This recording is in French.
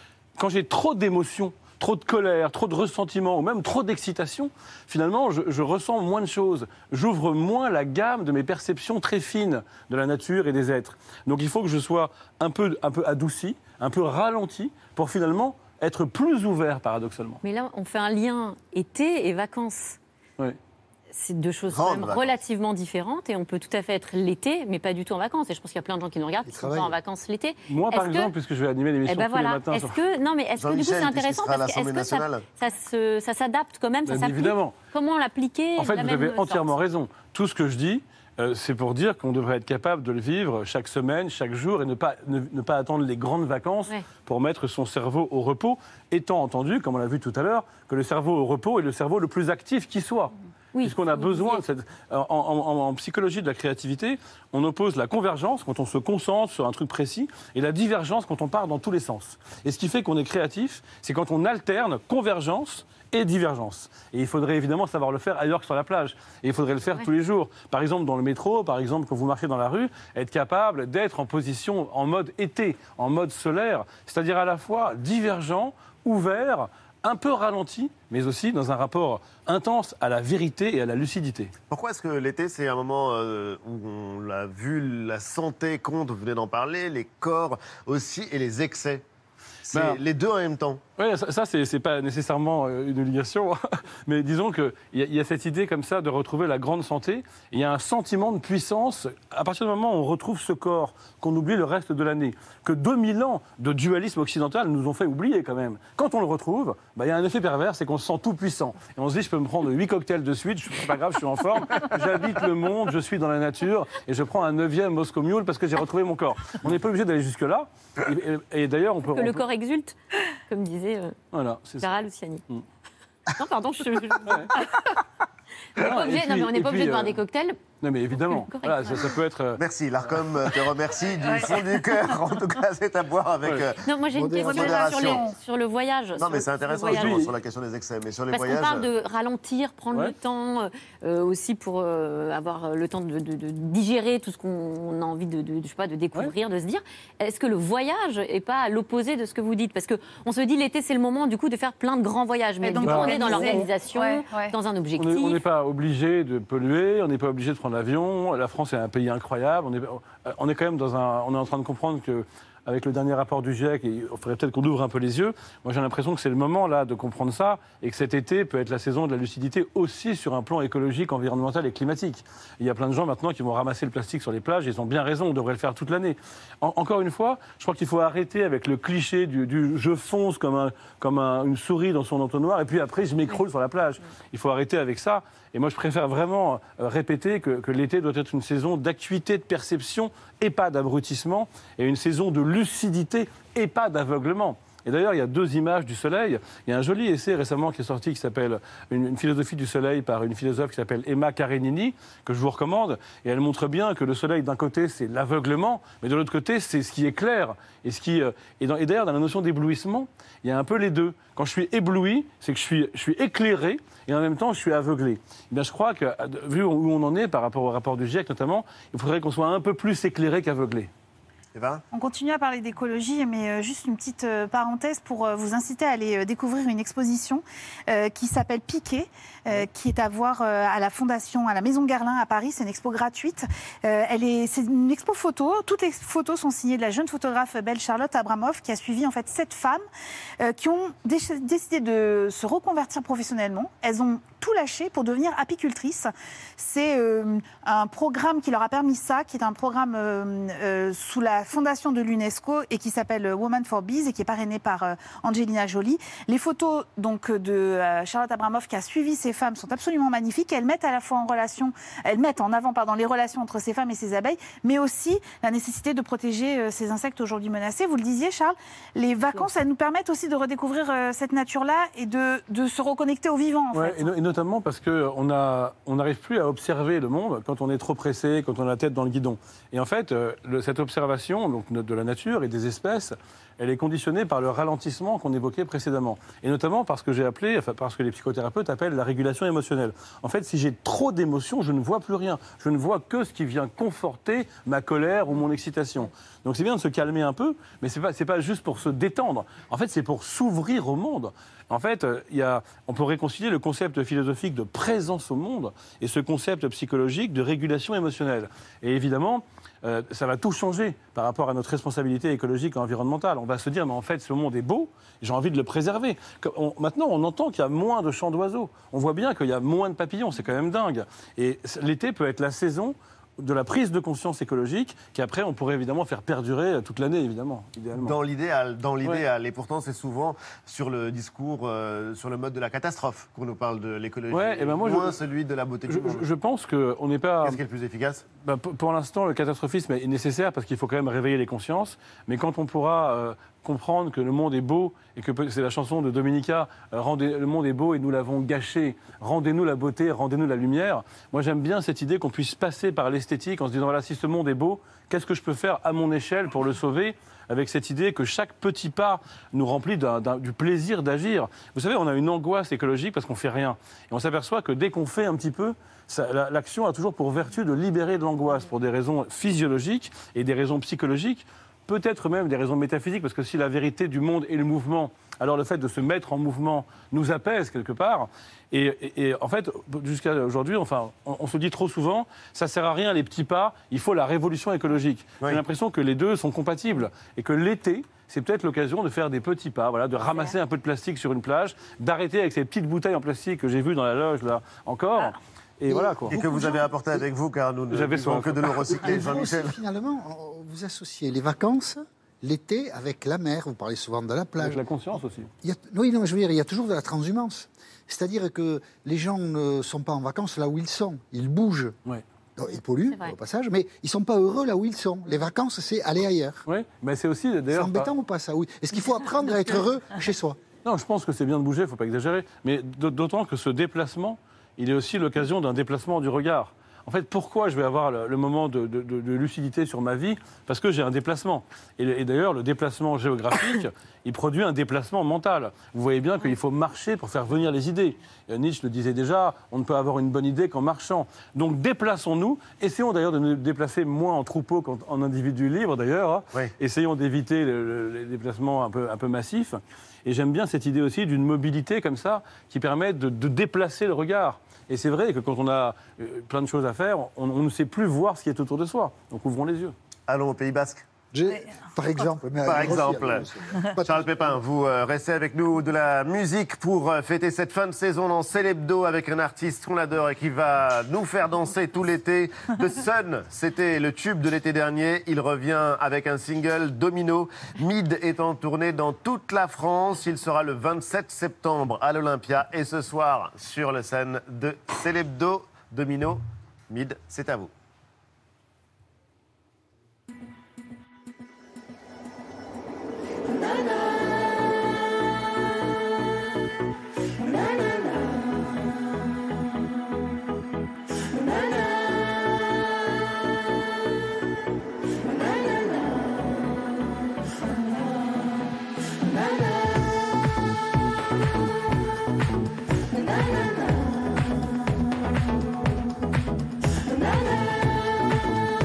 quand j'ai trop d'émotions, trop de colère, trop de ressentiment ou même trop d'excitation, finalement, je, ressens moins de choses. J'ouvre moins la gamme de mes perceptions très fines de la nature et des êtres. Donc il faut que je sois un peu adouci, un peu ralenti pour finalement être plus ouvert paradoxalement. Mais là, on fait un lien été et vacances. Oui. C'est deux choses Grandes quand même vacances. relativement différentes et on peut tout à fait être l'été, mais pas du tout en vacances. Et je pense qu'il y a plein de gens qui nous regardent qui sont pas en vacances l'été. Moi, par que- exemple, puisque je vais animer l'émission Eh ben tous les voilà. matins. Est-ce sur- que non, mais est-ce que du coup c'est intéressant parce que ça, ça se- ça s'adapte quand même, ça Bien s'applique évidemment. Comment l'appliquer En de fait, la vous même avez sorte entièrement raison. Tout ce que je dis, euh, c'est pour dire qu'on devrait être capable de le vivre chaque semaine, chaque jour, et ne pas, ne, ne pas attendre les grandes vacances Ouais. pour mettre son cerveau au repos, étant entendu, comme on l'a vu tout à l'heure, que le cerveau au repos est le cerveau le plus actif qui soit. Puisqu'on a besoin de cette. En- en psychologie de la créativité, on oppose la convergence quand on se concentre sur un truc précis et la divergence quand on part dans tous les sens. Et ce qui fait qu'on est créatif, c'est quand on alterne convergence et divergence. Et il faudrait évidemment savoir le faire ailleurs que sur la plage. Et il faudrait le faire tous les jours. Par exemple, dans le métro, par exemple, quand vous marchez dans la rue, être capable d'être en position en mode été, en mode solaire, c'est-à-dire à la fois divergent, ouvert, un peu ralenti, mais aussi dans un rapport intense à la vérité et à la lucidité. Pourquoi est-ce que l'été, c'est un moment euh, où on l'a vu, la santé compte, vous venez d'en parler, les corps aussi, et les excès? C'est Ben, les deux en même temps. Oui, ça, ça c'est pas nécessairement euh, une obligation, mais disons qu'il y, a- y a cette idée comme ça de retrouver la grande santé. Il y a un sentiment de puissance à partir du moment où on retrouve ce corps qu'on oublie le reste de l'année. Que 2000 ans de dualisme occidental nous ont fait oublier quand même. Quand on le retrouve, bah, il y a un effet pervers, c'est qu'on se sent tout puissant. Et on se dit, je peux me prendre 8 cocktails de suite, je- c'est pas grave, je suis en forme, j'habite le monde, je suis dans la nature, et je prends un neuvième Moscow Mule parce que j'ai retrouvé mon corps. On n'est pas obligé d'aller jusque-là. Et, et- et d'ailleurs, on peut... que on le peut- corps exulte, comme disait euh, Voilà, c'est ça. Luciani. Mm. Non, pardon, je. je- On n'est pas Non, obligé- et non, mais on puis- n'est pas obligé puis, de boire euh, des cocktails. Non, mais évidemment. Voilà, ça, ça peut être. euh, Merci, l'ARCOM te remercie du Ouais. fond du cœur. En tout cas, c'est à boire avec. Ouais. euh, Non, moi j'ai une question modération. sur, les- sur le voyage. Non, sur mais c'est intéressant sur la question des excès. Mais sur les Parce qu'on voyages. parle de ralentir, prendre Ouais. le temps, euh, euh, aussi pour euh, avoir le temps de, de- de digérer tout ce qu'on a envie de, de- je sais pas, de découvrir, de se dire. Est-ce que le voyage est pas à l'opposé de ce que vous dites? Parce que on se dit l'été c'est le moment du coup de faire plein de grands voyages, mais Et du donc coup on est dans l'organisation, Ouais, ouais. dans un On objectif. on n'est pas obligé de polluer, on n'est pas obligé de prendre l'avion. La France est un pays incroyable. On est, euh, on est quand même dans un. On est en train de comprendre que. Avec le dernier rapport du GIEC, il faudrait peut-être qu'on ouvre un peu les yeux. Moi, j'ai l'impression que c'est le moment là de comprendre ça et que cet été peut être la saison de la lucidité aussi sur un plan écologique, environnemental et climatique. Il y a plein de gens maintenant qui vont ramasser le plastique sur les plages. Ils ont bien raison. On devrait le faire toute l'année. En- encore une fois, je crois qu'il faut arrêter avec le cliché du, je fonce comme, un, comme un- une souris dans son entonnoir et puis après je m'écroule sur la plage. Il faut arrêter avec ça. Et moi, je préfère vraiment euh, répéter que, que l'été doit être une saison d'acuité de perception et pas d'abrutissement, et une saison de lucidité et pas d'aveuglement. Et d'ailleurs, il y a deux images du soleil. Il y a un joli essai récemment qui est sorti qui s'appelle une, philosophie du soleil par une philosophe qui s'appelle Emma Karenini, que je vous recommande. Et elle montre bien que le soleil, d'un côté, c'est l'aveuglement, mais de l'autre côté, c'est ce qui est clair. Et, euh, d'ailleurs, dans la notion d'éblouissement, il y a un peu les deux. Quand je suis ébloui, c'est que je suis, je suis éclairé et en même temps, je suis aveuglé. Eh bien, je crois que, vu où on en est par rapport au rapport du GIEC notamment, il faudrait qu'on soit un peu plus éclairé qu'aveuglé. On continue à parler d'écologie, mais euh, juste une petite euh, parenthèse pour euh, vous inciter à aller découvrir une exposition qui s'appelle Piquet, qui est à voir à la Fondation, à la Maison Garlin à Paris. C'est une expo gratuite. Elle est, c'est une expo photo. Toutes les photos sont signées de la jeune photographe belle Charlotte Abramoff, qui a suivi en fait sept femmes qui ont dé- décidé de se reconvertir professionnellement. Elles ont tout lâché pour devenir apicultrices. C'est un programme qui leur a permis ça, qui est un programme sous la fondation de l'UNESCO et qui s'appelle Women for Bees et qui est parrainé par euh, Angelina Jolie. Les photos donc de euh, Charlotte Abramoff qui a suivi ces femmes sont absolument magnifiques. Elles mettent à la fois en relation, elles mettent en avant pardon les relations entre ces femmes et ces abeilles, mais aussi la nécessité de protéger euh, ces insectes aujourd'hui menacés. Vous le disiez, Charles, les vacances, elles nous permettent aussi de redécouvrir euh, cette nature-là et de, de se reconnecter au vivant. En Ouais, fait. et, no- et notamment parce qu'on on n'arrive plus à observer le monde quand on est trop pressé, quand on a la tête dans le guidon. Et en fait, euh, le- cette observation donc, de la nature et des espèces, elle est conditionnée par le ralentissement qu'on évoquait précédemment. Et notamment parce que j'ai appelé, enfin, parce que les psychothérapeutes appellent la régulation émotionnelle. En fait, si j'ai trop d'émotions, je ne vois plus rien. Je ne vois que ce qui vient conforter ma colère ou mon excitation. Donc c'est bien de se calmer un peu, mais c'est pas, pas juste pour se détendre. En fait, c'est pour s'ouvrir au monde. En fait, y a, on peut réconcilier le concept philosophique de présence au monde et ce concept psychologique de régulation émotionnelle. Et évidemment, euh, ça va tout changer par rapport à notre responsabilité écologique et environnementale. On va se dire, mais en fait, ce monde est beau, j'ai envie de le préserver. Maintenant, on entend qu'il y a moins de chants d'oiseaux. On voit bien qu'il y a moins de papillons, c'est quand même dingue. Et l'été peut être la saison de la prise de conscience écologique qu'après on pourrait évidemment faire perdurer euh, toute l'année évidemment idéalement. Dans l'idéal, dans l'idéal. Et pourtant, c'est souvent sur le discours, euh, sur le mode de la catastrophe qu'on nous parle de l'écologie. Ouais, et ben moi, je- moins celui de la beauté Je, du monde. je- je pense qu'on n'est pas. Qu'est-ce qui est le plus efficace? Pour pour l'instant, le catastrophisme est nécessaire parce qu'il faut quand même réveiller les consciences. Mais quand on pourra euh, comprendre que le monde est beau et que c'est la chanson de Dominica, euh, rendez, le monde est beau et nous l'avons gâché, rendez-nous la beauté, rendez-nous la lumière. Moi, j'aime bien cette idée qu'on puisse passer par l'esthétique en se disant voilà, si ce monde est beau, qu'est-ce que je peux faire à mon échelle pour le sauver avec cette idée que chaque petit pas nous remplit du plaisir d'agir. Vous savez, on a une angoisse écologique parce qu'on fait rien. Et on s'aperçoit que dès qu'on fait un petit peu, l'action a toujours pour vertu de libérer de l'angoisse pour des raisons physiologiques et des raisons psychologiques, peut-être même des raisons métaphysiques, parce que si la vérité du monde est le mouvement, alors le fait de se mettre en mouvement nous apaise quelque part. Et, et- et en fait, jusqu'à aujourd'hui, enfin, on, on se dit trop souvent, ça sert à rien les petits pas, il faut la révolution écologique. J'ai l'impression que les deux sont compatibles et que l'été, c'est peut-être l'occasion de faire des petits pas, voilà, de ramasser un peu de plastique sur une plage, d'arrêter avec ces petites bouteilles en plastique que j'ai vues dans la loge là encore. Et voilà quoi. Et que vous avez apporté avec vous, car nous ne J'avais vivons soif. que de Et vous aussi, Jean-Michel. finalement, vous associez les vacances, l'été, avec la mer. Vous parlez souvent de la plage. Avec la conscience aussi. Il y a- oui, non, je veux dire, il y a toujours de la transhumance. C'est-à-dire que les gens ne sont pas en vacances là où ils sont. Ils bougent. Donc, Ils polluent, au passage, mais ils ne sont pas heureux là où ils sont. Les vacances, c'est aller ailleurs. Oui, mais c'est aussi C'est d'ailleurs. embêtant ou pas ça oui. Est-ce qu'il faut apprendre à être heureux chez soi? Non, je pense que c'est bien de bouger, il ne faut pas exagérer. Mais d'autant que ce déplacement, il est aussi l'occasion d'un déplacement du regard. En fait, pourquoi je vais avoir le, le moment de, de- de- de lucidité sur ma vie? Parce que j'ai un déplacement. Et, le- et d'ailleurs, le déplacement géographique, il produit un déplacement mental. Vous voyez bien qu'il faut marcher pour faire venir les idées. Et Nietzsche le disait déjà, on ne peut avoir une bonne idée qu'en marchant. Donc déplaçons-nous. Essayons d'ailleurs de nous déplacer moins en troupeau qu'en en individu libre d'ailleurs. Essayons d'éviter le- le- les déplacements un peu, un peu massifs. Et j'aime bien cette idée aussi d'une mobilité comme ça qui permet de, déplacer le regard. Et c'est vrai que quand on a euh, plein de choses à faire, on, on ne sait plus voir ce qui est autour de soi. Donc ouvrons les yeux. Allons au Pays Basque. Par exemple. mais Par exemple. Charles Pépin, vous euh, restez avec nous de la musique pour euh, fêter cette fin de saison dans Célébdo avec un artiste qu'on adore et qui va nous faire danser tout l'été. The Sun, c'était le tube de l'été dernier. Il revient avec un single Domino. Mid est en tournée dans toute la France. Il sera le 27 septembre à l'Olympia et ce soir sur la scène de Célébdo. Domino, Mid, c'est à vous.